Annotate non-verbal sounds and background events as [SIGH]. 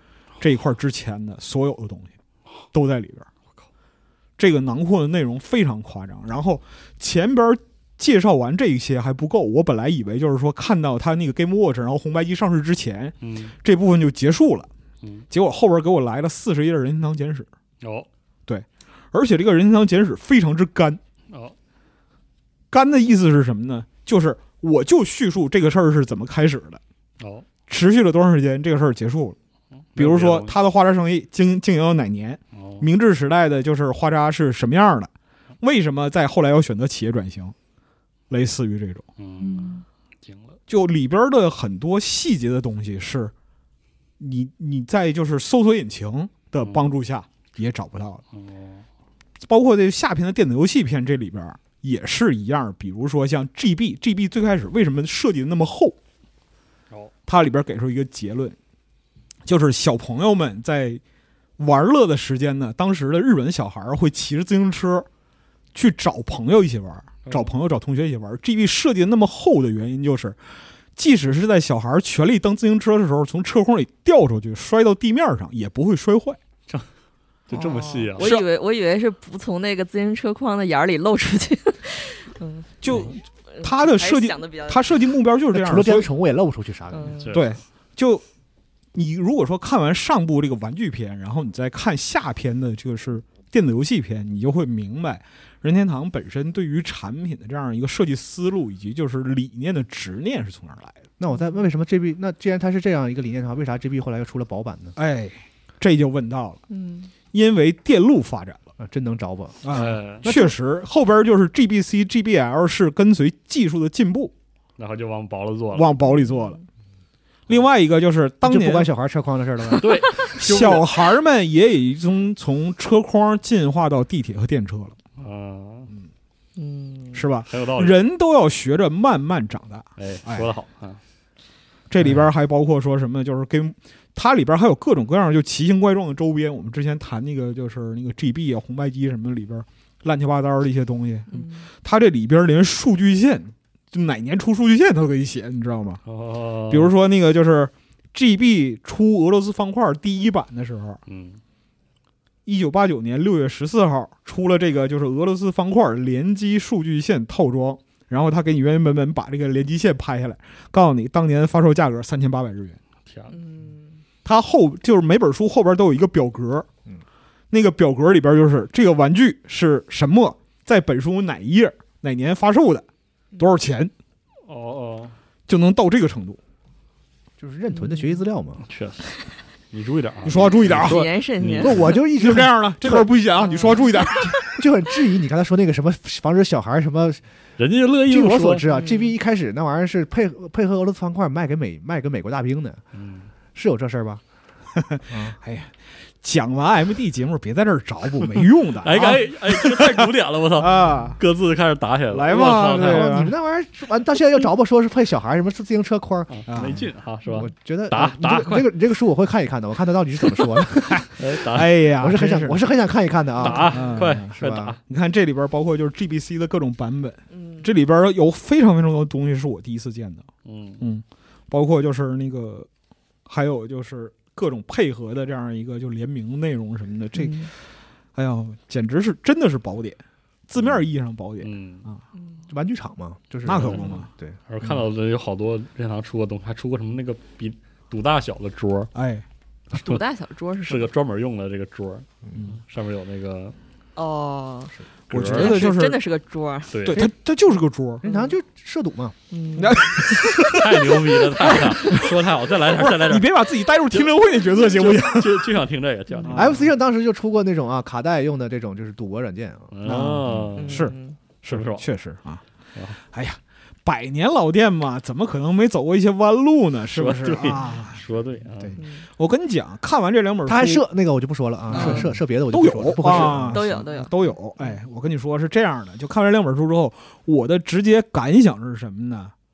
这一块儿之前的所有的东西都在里边儿。这个囊括的内容非常夸张。然后前边介绍完这些还不够，我本来以为就是说看到他那个 Game Watch，然后红白机上市之前嗯这部分就结束了嗯。结果后边给我来了四十页的任天堂简史，哦而且这个任天堂简史非常之干。哦干的意思是什么呢？就是我就叙述这个事儿是怎么开始的，哦，持续了多长时间，这个事儿结束了。比如说他的花渣生意经经营到哪年，哦明治时代的就是花渣是什么样的，为什么在后来要选择企业转型，类似于这种，嗯，行了，就里边的很多细节的东西是你你在就是搜索引擎的帮助下也找不到的。哦包括这下篇的电子游戏篇这里边儿也是一样，比如说像 GB，GB 最开始为什么设计的那么厚？哦它里边给出一个结论，就是小朋友们在玩乐的时间呢，当时的日本小孩儿会骑着自行车去找朋友一起玩，找朋友找同学一起玩。GB 设计的那么厚的原因就是，即使是在小孩儿全力蹬自行车的时候，从车筐里掉出去摔到地面上，也不会摔坏。就这么细啊哦？我是以为我以为是不从那个自行车框的眼儿里露出去。 [LAUGHS] 嗯，就呃它的还是设计想的比较它设计目标就是这样除的，了所电以子宠物也露出去啥的。嗯这对，就你如果说看完上部这个玩具篇，然后你再看下篇的就是电子游戏篇，你就会明白任天堂本身对于产品的这样一个设计思路以及就是理念的执念是从哪儿来的。那我在问为什么 GB？那既然它是这样一个理念的话，为啥 GB 后来又出了薄版呢？哎，这就问到了，嗯因为电路发展了啊，真能找吧？啊。哎，确实，后边就是 GBC、GBL 是跟随技术的进步然后就往薄了做了，往薄里做了。另外一个就是当就不年管小孩车筐的事儿了吧？ [LAUGHS] [LAUGHS] 对，就小孩儿们也已经从车筐进化到地铁和电车了，啊，嗯，是吧？很有道理，人都要学着慢慢长大。哎，说的好啊，这里边还包括说什么，就是跟它里边还有各种各样就奇形怪状的周边。我们之前谈那个就是那个 GB 啊、红白机什么里边乱七八糟的一些东西，嗯它这里边连数据线，就哪年出数据线它都给你写，你知道吗？哦，比如，说那个就是 GB 出俄罗斯方块第一版的时候，嗯，一九八九年六月十四号出了这个就是俄罗斯方块联机数据线套装，然后他给你原原本本把这个联机线拍下来，告诉你当年发售价格三千八百日元。天啊哪，嗯它后就是每本书后边都有一个表格，嗯，那个表格里边就是这个玩具是什么，在本书哪一页哪年发售的，多少钱，哦哦，就能到这个程度。就是认屯的学习资料嘛。确实，你注意点啊，你说话注意点啊！谨言慎你行不，。我就一直就这样了，这块不许写啊！你说话注意点。就很质疑你刚才说那个什么防止小孩儿什 [LAUGHS] 么。人家就乐意据这么我所说，知啊嗯，GB 一开始那玩意儿是配合配合俄罗斯方块卖给美卖给美国大兵的，嗯，是有这事儿吧？哎呀，讲完 MD 节目，别在这儿找补，没用的。哎哎哎，这太古典了，我操，啊，各自开始打起来了，来我嘛操对太然后你们那玩意儿完到现在又找吧，说是配小孩儿什么自行车框儿，啊没劲哈，是吧我？觉得打呃你这打个你这个你这个书我会看一看的，我看他到底是怎么说 [LAUGHS] 的。哎，打哎呀，我是很真想我是很想看一看的啊。打，嗯快是快吧打，你看这里边包括就是 GBC 的各种版本，嗯，这里边有非常非常多的东西是我第一次见的，嗯嗯，包括就是那个，还有就是各种配合的这样一个就联名内容什么的，这、嗯哎呦，简直是真的是宝典，字面意义上宝典，嗯，嗯玩具厂嘛，就是嗯那可不嘛，对，我看到的有好多任天堂出过东西，还出过什么那个比赌大小的桌，哎，赌大小桌是什是么个专门用的这个桌，嗯，上面有那个哦，我觉格儿啊得就是真的是个桌儿。对对它它就是个桌，任天堂嗯就涉赌嘛，嗯那太牛逼了，太好，说太好，再来点，再来你点，[LAUGHS] 别把自己带入听证会那角色行不行？就就想听这个，就想听啊 FC 上当时就出过那种啊卡带用的这种就是赌博软件啊，这个啊，嗯是嗯是不是？确实啊啊，哎呀，百年老店嘛，怎么可能没走过一些弯路呢？是不是说对啊？说对啊，对嗯我跟你讲，看完这两本书，他还涉那个我就不说了啊，涉嗯涉涉别的我就都不说了有不合适啊，都有都有都有。哎，我跟你说是这样的，就看完这两本书之后，我的直接感想是什么呢？嗯